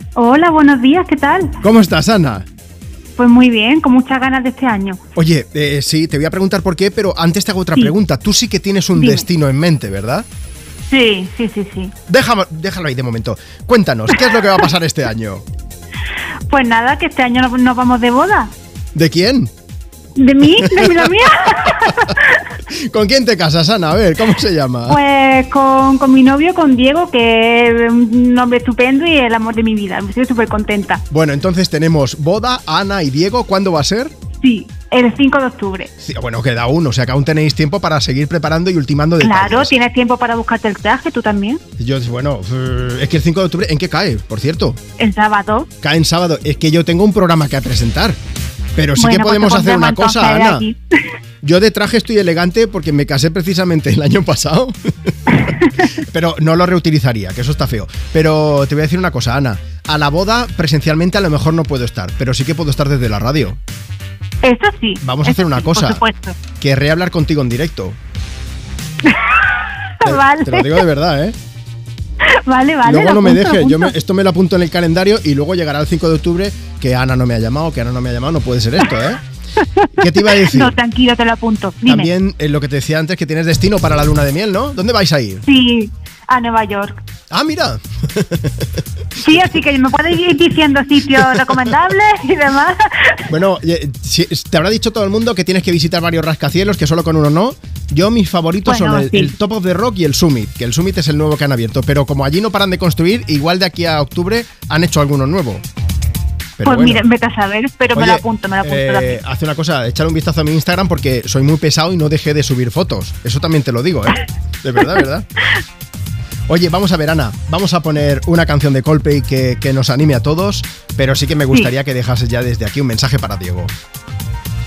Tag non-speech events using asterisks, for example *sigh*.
Hola, buenos días, ¿qué tal? ¿Cómo estás Ana? Pues muy bien, con muchas ganas de este año. Oye, eh, sí, te voy a preguntar por qué, pero antes te hago otra Sí. pregunta. Tú sí que tienes un Dime. destino en mente, ¿verdad? Sí, sí, sí, sí. Déjame, déjalo ahí de momento. Cuéntanos, ¿qué es lo que va a pasar este año? Pues nada, que este año no- nos vamos de boda. ¿De quién? ¿De mí? ¿De mí, *laughs* la mía? Ah. ¿Con quién te casas, Ana? A ver, ¿cómo se llama? Pues con, con mi novio, con Diego, que es un hombre estupendo y el amor de mi vida. Estoy súper contenta. Bueno, entonces tenemos boda, Ana y Diego. ¿Cuándo va a ser? Sí, el 5 de octubre. Sí, Bueno, queda uno, o sea que aún tenéis tiempo para seguir preparando y ultimando Claro, detalles. tienes tiempo para buscarte el traje, tú también. Yo, bueno, eh, es que el 5 de octubre, ¿en qué cae? Por cierto, El sábado. cae en sábado. Es que yo tengo un programa que presentar. Pero sí Bueno, que pues podemos te hacer una pondremos cosa, entonces Ana. aquí. *laughs* Yo de traje estoy elegante porque me casé precisamente el año *laughs* pasado. Pero no lo reutilizaría, que eso está feo. Pero te voy a decir una cosa, Ana. A la boda presencialmente a lo mejor no puedo estar, pero sí que puedo estar desde la radio. Eso sí. Vamos a eso hacer una sí, por cosa. supuesto. Querré hablar contigo en directo. Te, *laughs* Ah, Vale. te lo digo de verdad, ¿eh? *laughs* Vale, vale. luego lo no me apunto, lo dejes. Yo me- apunto. esto me lo apunto en el calendario y luego llegará el 5 de octubre que Ana no me ha llamado, que Ana no me ha llamado. No puede ser esto, *laughs* ¿eh? ¿Qué te iba a decir? No, tranquilo, te lo apunto. Dime. También eh, lo que te decía antes, que tienes destino para la luna de miel, ¿no? ¿Dónde vais a ir? Sí, a Nueva York. Ah, mira. Sí, así que me puedes ir diciendo *laughs* sitios recomendables y demás. Bueno, eh, si- te habrá dicho todo el mundo que tienes que visitar varios rascacielos, que solo con uno no. Yo mis favoritos Bueno, son el, sí. el Top of the Rock y el Summit, que el Summit es el nuevo que han abierto. Pero como allí no paran de construir, igual de aquí a octubre han hecho alguno nuevo. Pero pues bueno. mira, vete a saber, pero me lo Oye, apunto, me lo apunto eh, también. Hace una cosa, échale un vistazo a mi Instagram porque soy muy pesado y no dejé de subir fotos. Eso también te lo digo, ¿eh? De verdad, *laughs* ¿verdad? Oye, vamos a ver, Ana, vamos a poner una canción de Coldplay que, que nos anime a todos, pero sí que me gustaría que dejases ya desde aquí un mensaje para Diego.